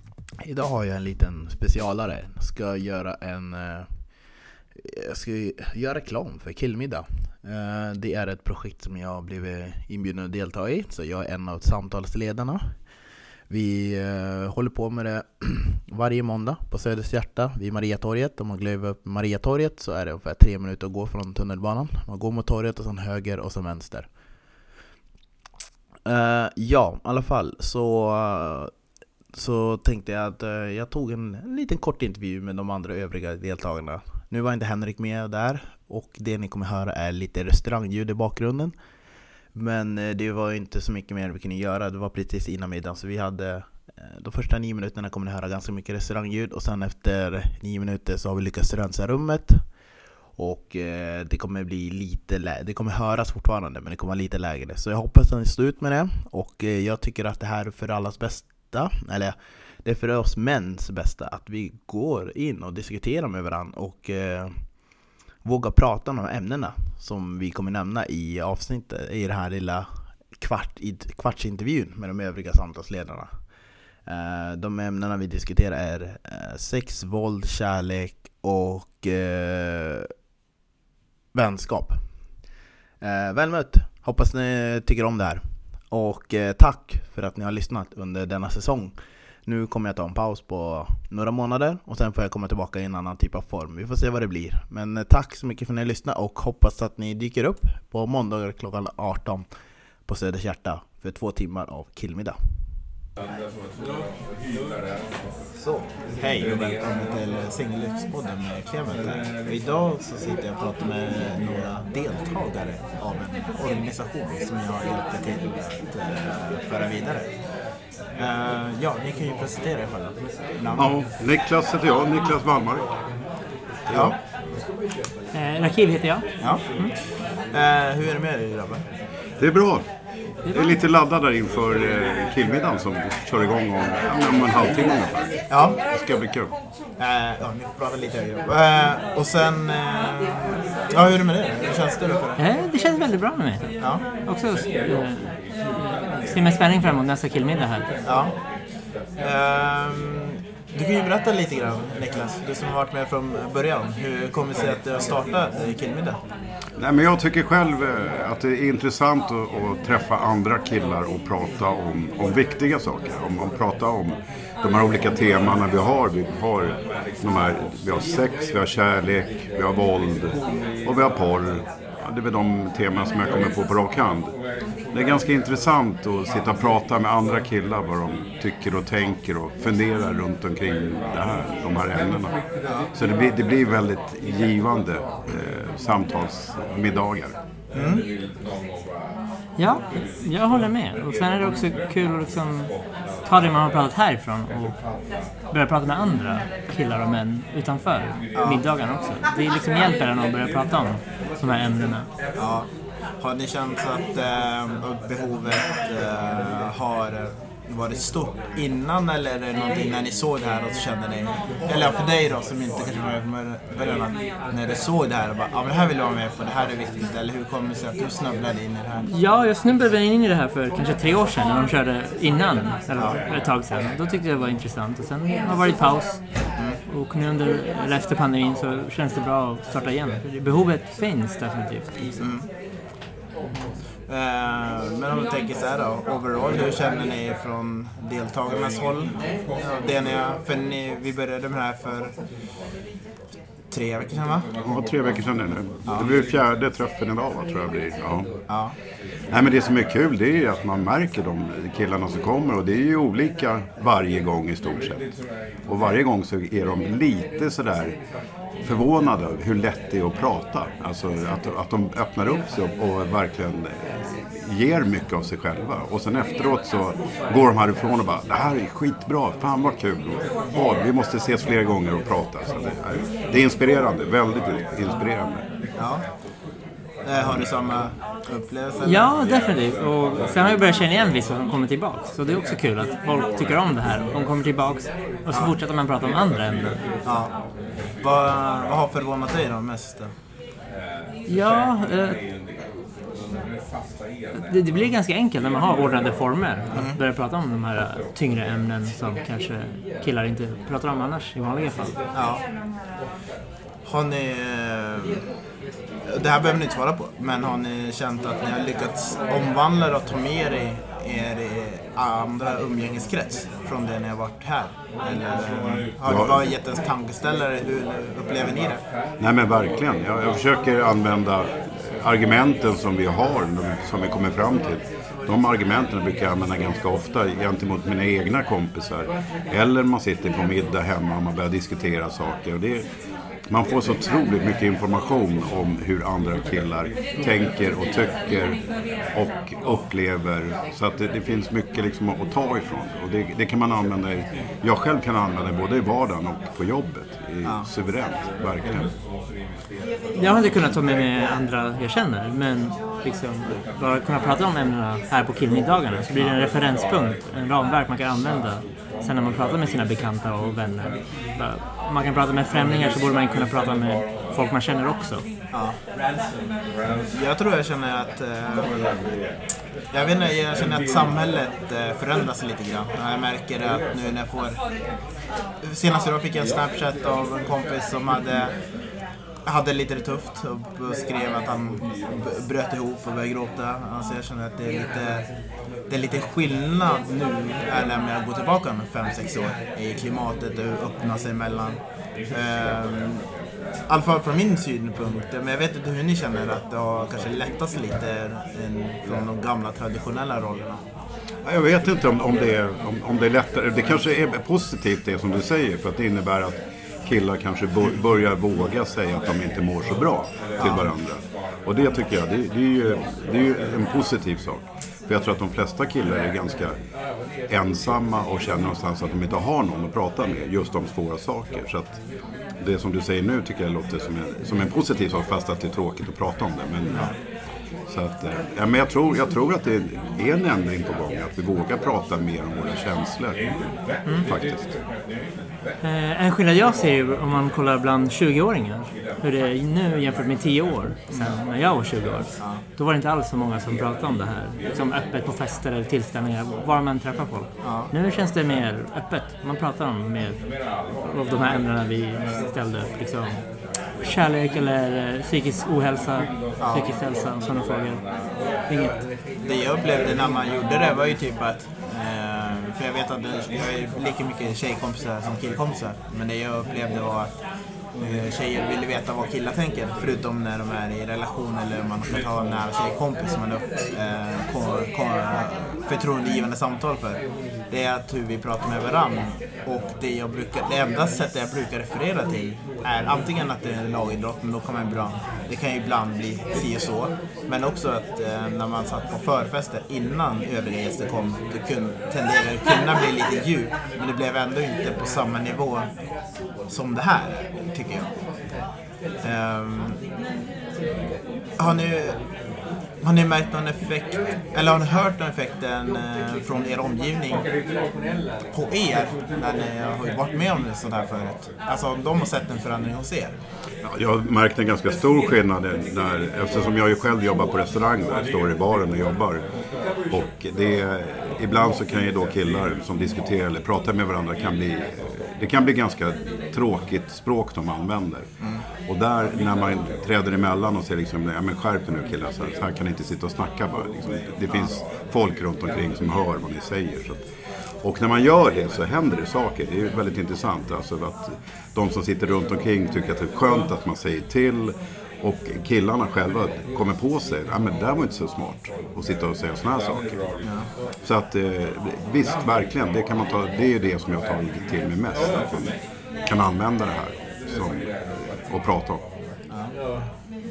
Idag har jag en liten specialare. Jag ska göra en... Eh, jag ska göra reklam för Killmiddag. Eh, det är ett projekt som jag har blivit inbjuden att delta i, så jag är en av samtalsledarna. Vi eh, håller på med det varje måndag på Söders hjärta vid Mariatorget. Om man glömmer upp Mariatorget så är det ungefär tre minuter att gå från tunnelbanan. Man går mot torget och sen höger och sen vänster. Uh, ja, i alla fall så, uh, så tänkte jag att uh, jag tog en, en liten kort intervju med de andra övriga deltagarna. Nu var inte Henrik med där och det ni kommer höra är lite restaurangljud i bakgrunden. Men det var inte så mycket mer vi kunde göra, det var precis innan middagen så vi hade de första nio minuterna kommer ni höra ganska mycket restaurangljud och sen efter nio minuter så har vi lyckats rensa rummet och eh, det kommer bli lite lägre, det kommer höras fortfarande men det kommer vara lite lägre. Så jag hoppas att ni står ut med det. Och eh, jag tycker att det här är för allas bästa, eller det är för oss mäns bästa att vi går in och diskuterar med varandra och eh, vågar prata om de ämnena som vi kommer nämna i avsnittet, i den här lilla kvart, i- kvartsintervjun med de övriga samtalsledarna. Eh, de ämnena vi diskuterar är eh, sex, våld, kärlek och eh, vänskap. Eh, väl mött! Hoppas ni tycker om det här. Och eh, tack för att ni har lyssnat under denna säsong. Nu kommer jag ta en paus på några månader och sen får jag komma tillbaka i en annan typ av form. Vi får se vad det blir. Men eh, tack så mycket för att ni har lyssnat och hoppas att ni dyker upp på måndagar klockan 18 på Söders hjärta för två timmar av killmiddag. Så, hej och välkommen till Singellivspodden med Clement här. Och Idag så sitter jag och pratar med några deltagare av en organisation som jag hjälpte till att eh, föra vidare. Eh, ja, ni kan ju presentera er själva. Ja, Niklas heter jag, Niklas Wallmark. Ja. Eh, Rakib heter jag. ja. Eh, hur är det med er grabbar? Det är bra. Jag är lite laddad där inför eh, killmiddagen som kör igång om, om en halvtimme ungefär. Ja, Det ska bli kul. eh, ja ni får prata lite högre. Eh, och sen, eh, ja hur är det med er? Hur känns det då för er? Eh, det känns väldigt bra med mig. Ja. Också eh, ser med spänning fram emot nästa killmiddag här. Ja. Ehm, du kan ju berätta lite grann Niklas, du som har varit med från början. Hur kommer det sig att du har startat eh, Killmiddag? Nej, men jag tycker själv eh, att det är intressant att, att träffa andra killar och prata om, om viktiga saker. Om, om prata om de här olika temana vi har. Vi har, de här, vi har sex, vi har kärlek, vi har våld och vi har porr. Det är väl de teman som jag kommer på på rak hand. Det är ganska intressant att sitta och prata med andra killar vad de tycker och tänker och funderar runt omkring det här, de här ämnena. Så det blir, det blir väldigt givande eh, samtalsmiddagar. Mm. Ja, jag håller med. Och sen är det också kul att liksom ta det man har pratat härifrån och börja prata med andra killar och män utanför middagen också. Det liksom hjälper en att börja prata om de här ämnena. Ja. Har ni känt att eh, behovet eh, har varit stort innan eller är det någonting när ni såg det här och så kände ni, eller för dig då som inte kanske var med början, när du såg det här och bara, ja men det här vill jag vara med på, det här är viktigt, eller hur kommer det sig att du snubblade in i det här? Ja, jag snubblade in i det här för kanske tre år sedan när de körde innan, eller ett tag sedan. Då tyckte jag det var intressant och sen har det varit paus. Och nu under, eller efter pandemin så känns det bra att starta igen. Behovet finns definitivt. Eh, men om vi tänker så här då, overall, hur känner ni från deltagarnas håll? Ja, Det ni, för ni, vi började med det här för tre veckor sedan va? Ja, tre veckor sedan är det nu. Det blir fjärde träffen idag va, tror jag blir. Ja. Ja. Nej, men det som är kul det är ju att man märker de killarna som kommer och det är ju olika varje gång i stort sett. Och varje gång så är de lite sådär förvånade över hur lätt det är att prata. Alltså att, att de öppnar upp sig och, och verkligen ger mycket av sig själva. Och sen efteråt så går de härifrån och bara det här är skitbra, fan vad kul. Och, och vi måste ses fler gånger och prata. Så det, är, det är inspirerande, väldigt inspirerande. ja. Eh, har du samma upplevelse? Ja, definitivt. Och sen har jag börjat känna igen vissa som kommer tillbaks. Så det är också kul att folk tycker om det här. De kommer tillbaks och så fortsätter man prata om andra ämnen. Ja. Vad, vad har förvånat dig då mest? Då? Ja, eh, det, det blir ganska enkelt när man har ordnade former. Att börja prata om de här tyngre ämnen som kanske killar inte pratar om annars i vanliga fall. Ja. Har ni... Det här behöver ni inte svara på, men har ni känt att ni har lyckats omvandla det och ta med er er i andra umgängeskrets från det ni har varit här? Eller eh, har det bara gett en tankeställare? Hur upplever ni det? Nej men verkligen. Jag, jag försöker använda argumenten som vi har, som vi kommer fram till. De argumenten brukar jag använda ganska ofta gentemot mina egna kompisar. Eller man sitter på middag hemma och man börjar diskutera saker. Och det, man får så otroligt mycket information om hur andra killar tänker och tycker och upplever. Så att det, det finns mycket liksom att ta ifrån. Och det, det kan man använda, i, jag själv kan använda det både i vardagen och på jobbet. I, Suveränt, verkligen. Jag inte kunnat ta med mig andra jag känner, men liksom bara kunna prata om ämnena här på killmiddagarna så blir det en referenspunkt, en ramverk man kan använda sen när man pratar med sina bekanta och vänner. Om man kan prata med främlingar så borde man kunna prata med folk man känner också. Ja. Jag tror jag känner att... Eh, jag, vet inte, jag känner att samhället eh, förändras lite grann. Jag märker att nu när jag får... Senast idag fick jag en Snapchat av en kompis som hade hade lite det tufft och skrev att han bröt ihop och började gråta. Alltså jag känner att det är lite, det är lite skillnad nu än när jag går tillbaka med 5-6 år i klimatet och öppna sig mellan. Ehm, i alla fall från min synpunkt, men jag vet inte hur ni känner att det har kanske lättats lite från de gamla traditionella rollerna. Ja, Jag vet inte om, om, det är, om, om det är lättare. Det kanske är positivt det som du säger. För att det innebär att killar kanske börjar våga säga att de inte mår så bra till varandra. Och det tycker jag, det, det, är ju, det är ju en positiv sak. För jag tror att de flesta killar är ganska ensamma och känner någonstans att de inte har någon att prata med just om svåra saker. Så att det som du säger nu tycker jag låter som en, som en positiv sak fast att det är tråkigt att prata om det. Men, så att, eh, ja, men jag, tror, jag tror att det är en ändring på gång. Att vi vågar prata mer om våra känslor. Faktiskt. Eh, en skillnad jag ser ju om man kollar bland 20-åringar, hur det är nu jämfört med 10 år sedan när jag var 20 år. Då var det inte alls så många som pratade om det här. Liksom öppet på fester eller tillställningar, var man träffar folk. Nu känns det mer öppet. Man pratar om mer av de här ämnena vi ställde upp. Liksom kärlek eller eh, psykisk ohälsa, psykisk hälsa och sådana frågor. Inget. Det jag upplevde när man gjorde det var ju typ att eh, för jag vet att jag har ju lika mycket tjejkompisar som killkompisar. Men det jag upplevde var att eh, tjejer ville veta vad killar tänker. Förutom när de är i relation eller man ska ta en nära tjejkompis som man har eh, förtroendegivande samtal för. Det är att hur vi pratar med varandra. Och det, jag brukar, det enda sättet jag brukar referera till är antingen att det är en lagidrott, men då kan man ibland, det kan ju ibland bli si och så. Men också att eh, när man satt på förfester innan övriga gäster kom, då kun, tenderar det kunna bli lite djup. Men det blev ändå inte på samma nivå som det här, tycker jag. Um, har ni har ni märkt någon effekt, eller har ni hört någon effekten eh, från er omgivning på er när ni har ju varit med om sånt här förut? Alltså om de har sett en förändring hos er? Ja, Jag har märkt en ganska stor skillnad när, eftersom jag ju själv jobbar på restaurang och står i baren och jobbar. Och det, ibland så kan ju då killar som diskuterar eller pratar med varandra kan bli, det kan bli ganska tråkigt språk de använder. Och där när man träder emellan och säger liksom, ja men skärp dig nu killar, så här, så här kan ni inte sitta och snacka bara. Liksom, det finns folk runt omkring som hör vad ni säger. Så att, och när man gör det så händer det saker. Det är ju väldigt intressant. Alltså att de som sitter runt omkring tycker att det är skönt att man säger till. Och killarna själva kommer på sig. Ja, men det där var inte så smart. Att sitta och säga sådana här saker. Så att eh, visst, verkligen. Det, kan man ta, det är det som jag har tagit till mig mest. Att man kan använda det här som, och prata om.